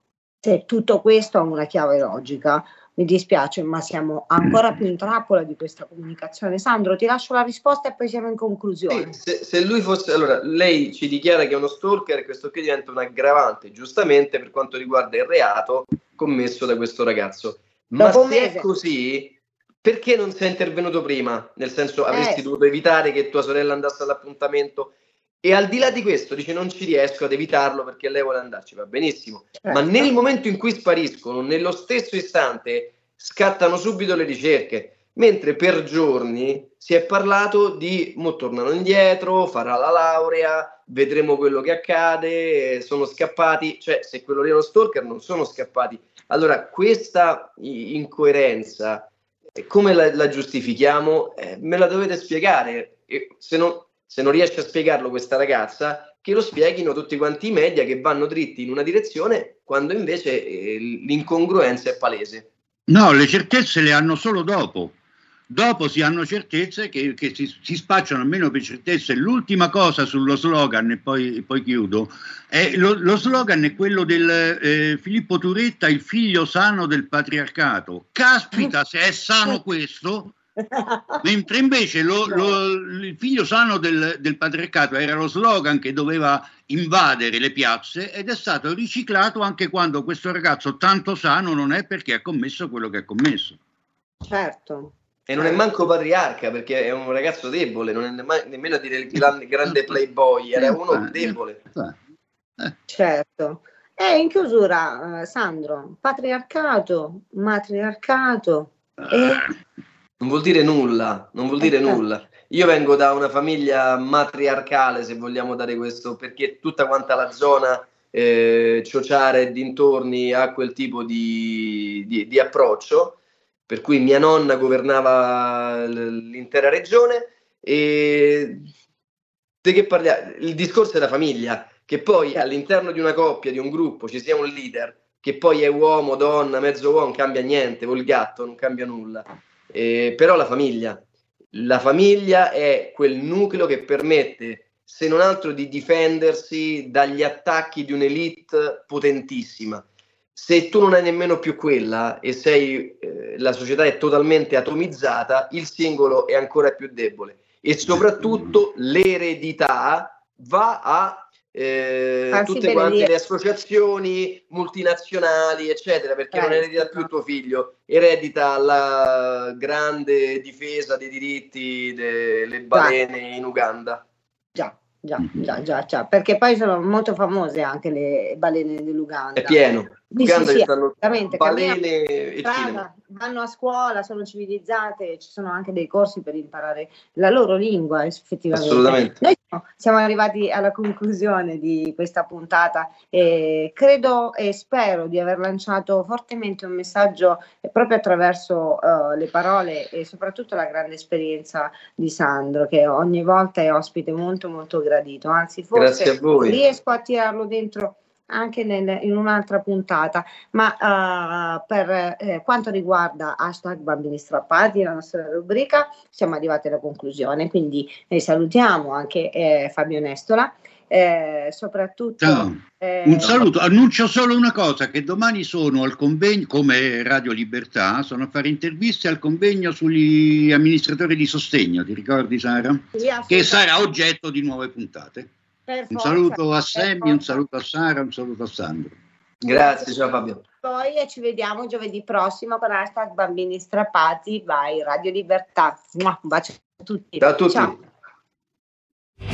se tutto questo ha una chiave logica, mi dispiace, ma siamo ancora più in trappola di questa comunicazione. Sandro, ti lascio la risposta e poi siamo in conclusione. Sì, se, se, lui fosse, allora, lei ci dichiara che è uno stalker questo qui diventa un aggravante, giustamente per quanto riguarda il reato commesso da questo ragazzo. Ma Dopo se è così, perché non sei intervenuto prima? Nel senso, avresti eh. dovuto evitare che tua sorella andasse all'appuntamento e al di là di questo dice non ci riesco ad evitarlo perché lei vuole andarci, va benissimo, certo. ma nel momento in cui spariscono, nello stesso istante scattano subito le ricerche, mentre per giorni si è parlato di mo tornano indietro, farà la laurea, vedremo quello che accade, sono scappati, cioè se quello lì è uno stalker non sono scappati. Allora questa incoerenza, come la, la giustifichiamo? Eh, me la dovete spiegare. Se non, se non riesce a spiegarlo questa ragazza, che lo spieghino tutti quanti i media che vanno dritti in una direzione quando invece eh, l'incongruenza è palese. No, le certezze le hanno solo dopo. Dopo si hanno certezze che, che si, si, spacciano almeno per certezze. L'ultima cosa sullo slogan, e poi, poi chiudo, è lo, lo, slogan è quello del eh, Filippo Turetta, il figlio sano del patriarcato. Caspita, se è sano questo, Mentre invece lo, lo, il figlio sano del, del, patriarcato era lo slogan che doveva invadere le piazze ed è stato riciclato anche quando questo ragazzo tanto sano non è perché ha commesso quello che ha commesso. Certo. E non è manco patriarca perché è un ragazzo debole, non è nemm- nemmeno a dire il grande, playboy, era uno debole. Eh. Certo. E in chiusura, Sandro, patriarcato, matriarcato. E non vuol dire nulla, non vuol dire nulla. Io vengo da una famiglia matriarcale, se vogliamo dare questo, perché tutta quanta la zona eh, Ciociare e dintorni ha quel tipo di, di, di approccio, per cui mia nonna governava l'intera regione e? Il discorso è la famiglia, che poi all'interno di una coppia, di un gruppo, ci sia un leader, che poi è uomo, donna, mezzo uomo, non cambia niente, o il gatto, non cambia nulla eh, però la famiglia, la famiglia è quel nucleo che permette, se non altro, di difendersi dagli attacchi di un'elite potentissima. Se tu non hai nemmeno più quella e sei, eh, la società è totalmente atomizzata, il singolo è ancora più debole e soprattutto l'eredità va a eh, tutte quante le associazioni multinazionali, eccetera, perché certo. non eredita più tuo figlio, eredita la grande difesa dei diritti delle balene Già. in Uganda. Già, già, già, già, già, perché poi sono molto famose anche le balene dell'Uganda. È pieno. Uganda sì, sì, stanno balene e strada, vanno a scuola, sono civilizzate, ci sono anche dei corsi per imparare la loro lingua, effettivamente. Assolutamente. Noi siamo arrivati alla conclusione di questa puntata e credo e spero di aver lanciato fortemente un messaggio proprio attraverso uh, le parole e soprattutto la grande esperienza di Sandro, che ogni volta è ospite molto molto gradito, anzi forse riesco a tirarlo dentro anche nel, in un'altra puntata, ma uh, per eh, quanto riguarda hashtag bambini strappati, la nostra rubrica, siamo arrivati alla conclusione, quindi eh, salutiamo anche eh, Fabio Nestola. Eh, soprattutto eh, un saluto, annuncio solo una cosa che domani sono al convegno come Radio Libertà sono a fare interviste al convegno sugli amministratori di sostegno ti ricordi Sara? Sì, che sarà oggetto di nuove puntate un saluto a Semmi, un saluto a Sara, un saluto a Sandro. Grazie, ciao Fabio. voi e ci vediamo giovedì prossimo con hashtag Bambini Strappati. Vai, Radio Libertà. Un bacio a tutti. Ciao a tutti. Ciao.